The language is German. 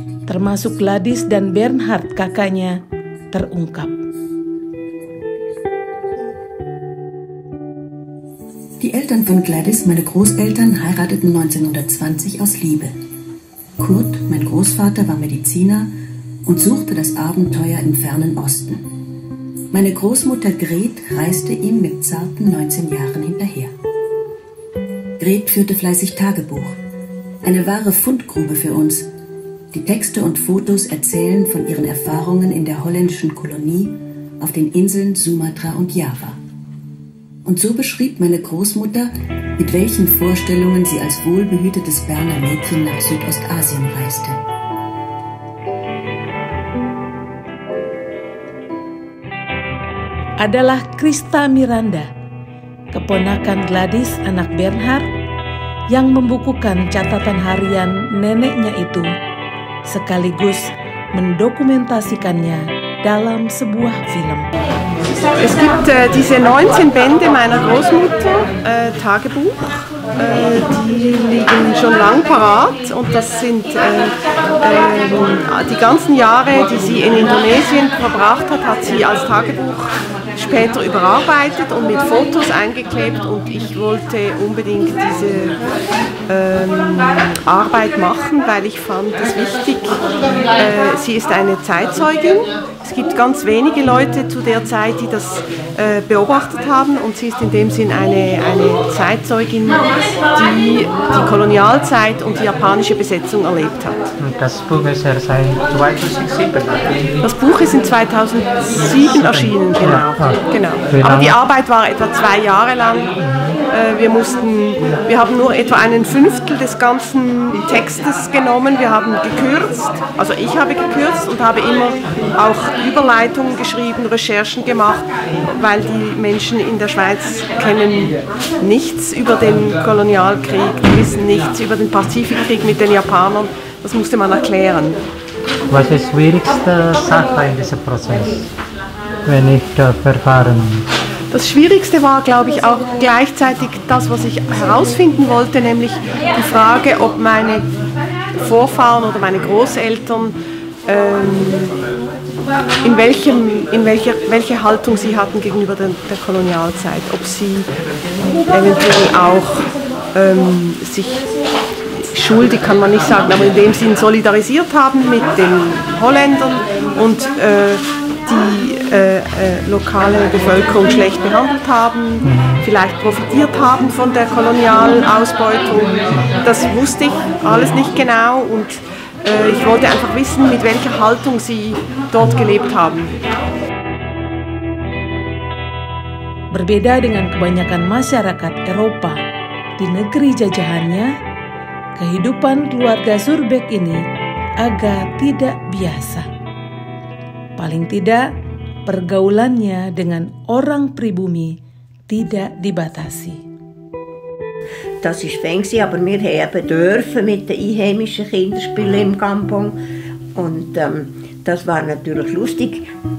termasuk Gladys dan Bernhard kakaknya, terungkap. Die Eltern von Gladys, meine Großeltern, heirateten 1920 aus Liebe. Kurt, mein Großvater, war Mediziner und suchte das Abenteuer im fernen Osten. Meine Großmutter Gret reiste ihm mit zarten 19 Jahren hinterher. Gret führte fleißig Tagebuch. Eine wahre Fundgrube für uns. Die Texte und Fotos erzählen von ihren Erfahrungen in der holländischen Kolonie auf den Inseln Sumatra und Java. Und so beschrieb meine Großmutter, mit welchen Vorstellungen sie als wohlbehütetes Berner Mädchen nach Südostasien reiste. Adalah Krista Miranda, keponakan Gladys anak Bernhard yang membukukan catatan harian neneknya itu sekaligus mendokumentasikannya dalam sebuah film. Es gibt äh, diese 19 Bände meiner Großmutter, äh, Tagebuch, äh, die liegen schon lang parat und das sind äh, ähm, die ganzen Jahre, die sie in Indonesien verbracht hat, hat sie als Tagebuch später überarbeitet und mit Fotos eingeklebt und ich wollte unbedingt diese ähm, Arbeit machen, weil ich fand es wichtig. Äh, sie ist eine Zeitzeugin. Es gibt ganz wenige Leute zu der Zeit, die das äh, beobachtet haben und sie ist in dem Sinn eine, eine Zeitzeugin, die die Kolonialzeit und die japanische Besetzung erlebt hat. Das Buch ist seit 2007. Das Buch ist in 2007 erschienen, genau. genau. Aber die Arbeit war etwa zwei Jahre lang. Äh, wir mussten, wir haben nur etwa einen Fünftel des ganzen Textes genommen. Wir haben gekürzt, also ich habe gekürzt und habe immer auch Überleitungen geschrieben, Recherchen gemacht, weil die Menschen in der Schweiz kennen nichts über den Kolonialkrieg, die wissen nichts über den Pazifikkrieg mit den Japanern. Das musste man erklären. Was ist die schwierigste Sache in diesem Prozess, wenn ich da verfahren? Das Schwierigste war, glaube ich, auch gleichzeitig das, was ich herausfinden wollte, nämlich die Frage, ob meine Vorfahren oder meine Großeltern ähm, in, welchem, in welcher, welche Haltung sie hatten gegenüber der, der Kolonialzeit, ob sie eventuell auch ähm, sich schuldig kann man nicht sagen, aber in dem Sinn solidarisiert haben mit den Holländern und äh, die äh, äh, lokale Bevölkerung schlecht behandelt haben, vielleicht profitiert haben von der Kolonialausbeutung. Das wusste ich alles nicht genau und ich wollte einfach wissen, mit welcher Haltung sie dort gelebt haben. Berbeda dengan kebanyakan masyarakat Eropa di negeri jajahannya, kehidupan keluarga Zurbek ini agak tidak biasa. Paling tidak, pergaulannya dengan orang pribumi tidak dibatasi. Das war fein, aber wir haben dürfen mit den einheimischen Kindern spielen im Kampong. Und ähm, das war natürlich lustig.